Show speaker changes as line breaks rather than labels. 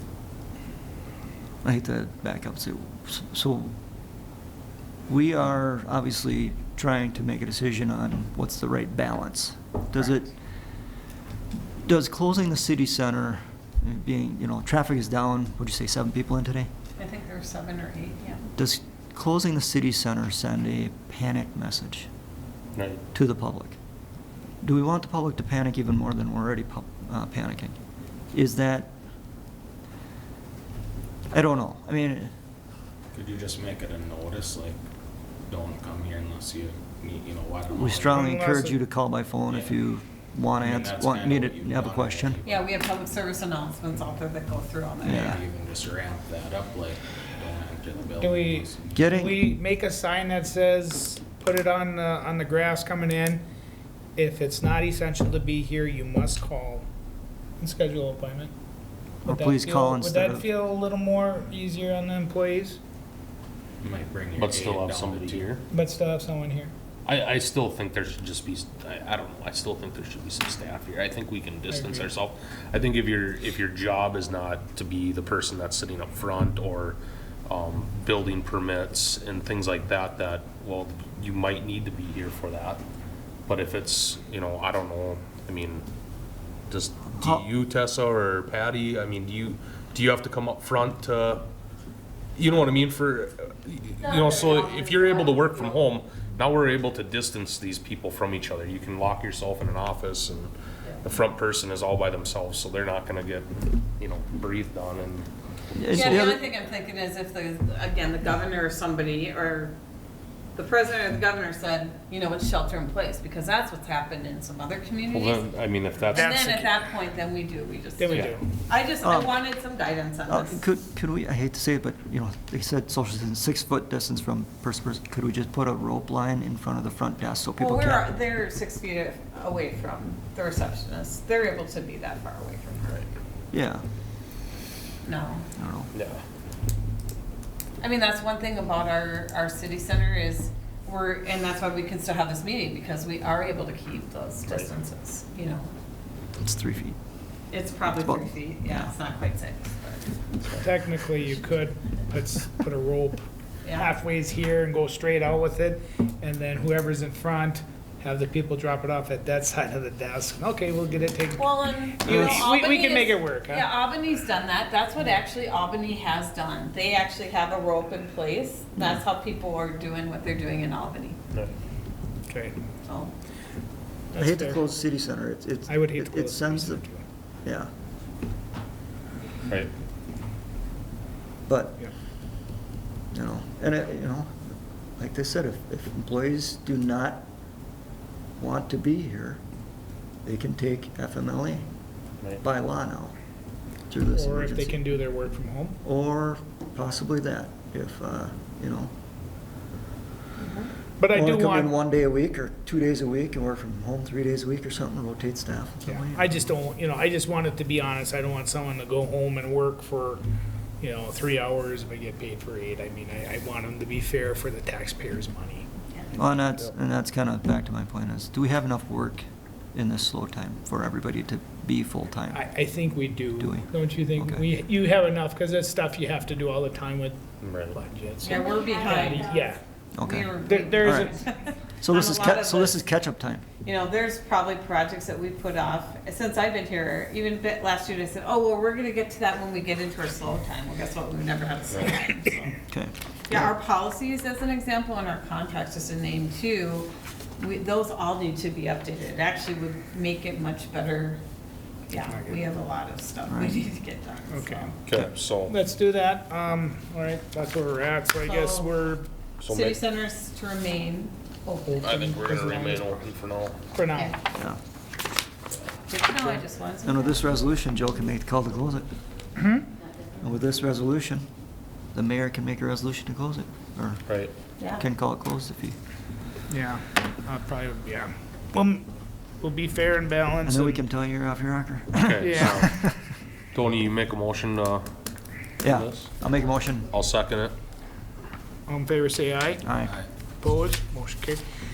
I hate to back up, so, so we are obviously trying to make a decision on what's the right balance. Does it,
Correct.
does closing the city center, uh, being, you know, traffic is down, would you say seven people in today?
I think there were seven or eight, yeah.
Does closing the city center send a panic message
Right.
to the public? Do we want the public to panic even more than we're already pub- uh, panicking? Is that, I don't know. I mean,
Could you just make it a notice, like, don't come here unless you need, you know, why don't?
we strongly
Unless
encourage
it-
you to call by phone if
Yeah.
you want
I mean,
ans
that's
want,
kinda
need
what
it,
you
have a
want.
question.
Yeah, we have public service announcements out there that go through all that.
Yeah.
Maybe even just ramp that up, like, don't enter the building.
Can we,
unless-
Getting-
can we make a sign that says, put it on, the on the grass coming in? If it's not essential to be here, you must call and schedule an appointment.
Or
Would that
please
feel-
call instead
Would that
of,
feel a little more easier on the employees,
You Might bring your
But still
aide
have
down
somebody
to the-
here.
but still have someone here?
I, I still think there should just be, I, I don't know, I still think there should be some staff here. I think we can distance
agree.
ourselves. I think if your, if your job is not to be the person that's sitting up front or, um, building permits and things like that, that, well, you might need to be here for that. But if it's, you know, I don't know, I mean, just, do
How-
you, Tessa or Patty, I mean, do you, do you have to come up front to, you know what I mean, for, you know, so if you're able to work from home, now we're able to distance these people from each other. You can lock yourself in an office and the front person is all by themselves, so they're not gonna get, you know, breathed on and,
Is
Yeah,
the
the
other-
only thing I'm thinking is if the, again, the governor or somebody, or the president or the governor said, you know, it's shelter in place, because that's what's happened in some other
well,
communities.
then, I mean, if
And
that's,
then at that point, then we do, we just.
Then we
Yeah.
do.
I just, I
Um,
wanted some guidance
Uh,
on this.
Could, could we, I hate to say it, but, you know, they said social distance, six-foot distance from person, to person. could we just put a rope line in front of the front desk so
Well,
people
we're,
can't?
they're six feet away from the receptionist. They're able to be that far away from her.
Yeah,
No.
I don't know.
yeah.
I mean, that's one thing about our, our city center is we're, and that's why we can still have this meeting, because we are able to keep those
Right.
distances, you know.
It's three feet.
It's probably
Well,
three feet, yeah, it's not quite six, but,
Technically, you could, let's put a rope
yeah.
halfway's here and go straight out with it, and then whoever's in front, have the people drop it off at that side of the desk. Okay, we'll get it taken.
Well, and, you
You-
know,
we- we
Albany
can make
is-
it work, huh?
Yeah, Albany's done that, that's what actually Albany has done. They actually have a rope in place, that's how people are doing what they're doing in Albany,
Okay.
so.
I hate
that's
to
fair.
close city center, it's, it's.
I would hate to
it-
close.
It sends, the-
research.
yeah,
Right.
but,
Yeah.
you know, and it, you know, like they said, if, if employees do not want to be here, they can take FMLA
Right.
by law now through this
Or if they
emergency.
can do their work from home.
Or possibly that, if, uh, you know. Mm-hmm.
But I
Only
do
come in
want,
one day a week or two days a week and work from home three days a week or something, rotate staff. in some
yeah,
way.
I just don't, you know, I just want it to be honest. I don't want someone to go home and work for, you know, three hours but get paid for eight. I mean, I, I want them to be fair for the taxpayers' money.
Well, and that's, and that's kind of back to my point is, do we have enough work in this slow time for everybody to be
I,
full-time?
I think we do.
Do we?
Don't you think?
Okay.
We, you have enough, because that's stuff you have to do all the time with
Right.
budgets.
Yeah, we're behind.
Yeah,
Okay.
We were
There- there
behind.
is So this
On
is,
a lot
ca-
of
so this
the-
is catch-up time.
you know, there's probably projects that we put off since I've been here. Even bit last year, I said, "Oh well, we're going to get to that when we get into our slow time." Well, guess what? We've never had a slow time. So.
Okay.
Yeah, our policies, as an example, and our contracts, as a name too, we, those all need to be updated. It actually would make it much better. Yeah, we have a lot of stuff we
Right.
need to get done. so.
okay.
Okay, so,
Let's do that. Um, all right, that's where we're at, so I guess
So-
we're,
so
City
make,
centers to remain open.
I think we're
as
gonna
long as-
remain open for now.
for now.
Yeah.
Yeah.
Good to know, I just wanted to.
And with this resolution, Joe can make the call to close it. And with this resolution, the mayor can make a resolution to close it, or
Right.
Yeah.
can call it closed if he,
Yeah, I probably, would- yeah. Well, we'll be fair and
and
balanced.
then we can
and-
tell you're off your rocker.
Okay, so,
Yeah,
Tony, you make a motion, uh,
Yeah,
Yes.
I'll make a motion.
I'll second it.
all in favor, say aye.
Aye.
Opposed, motion carries.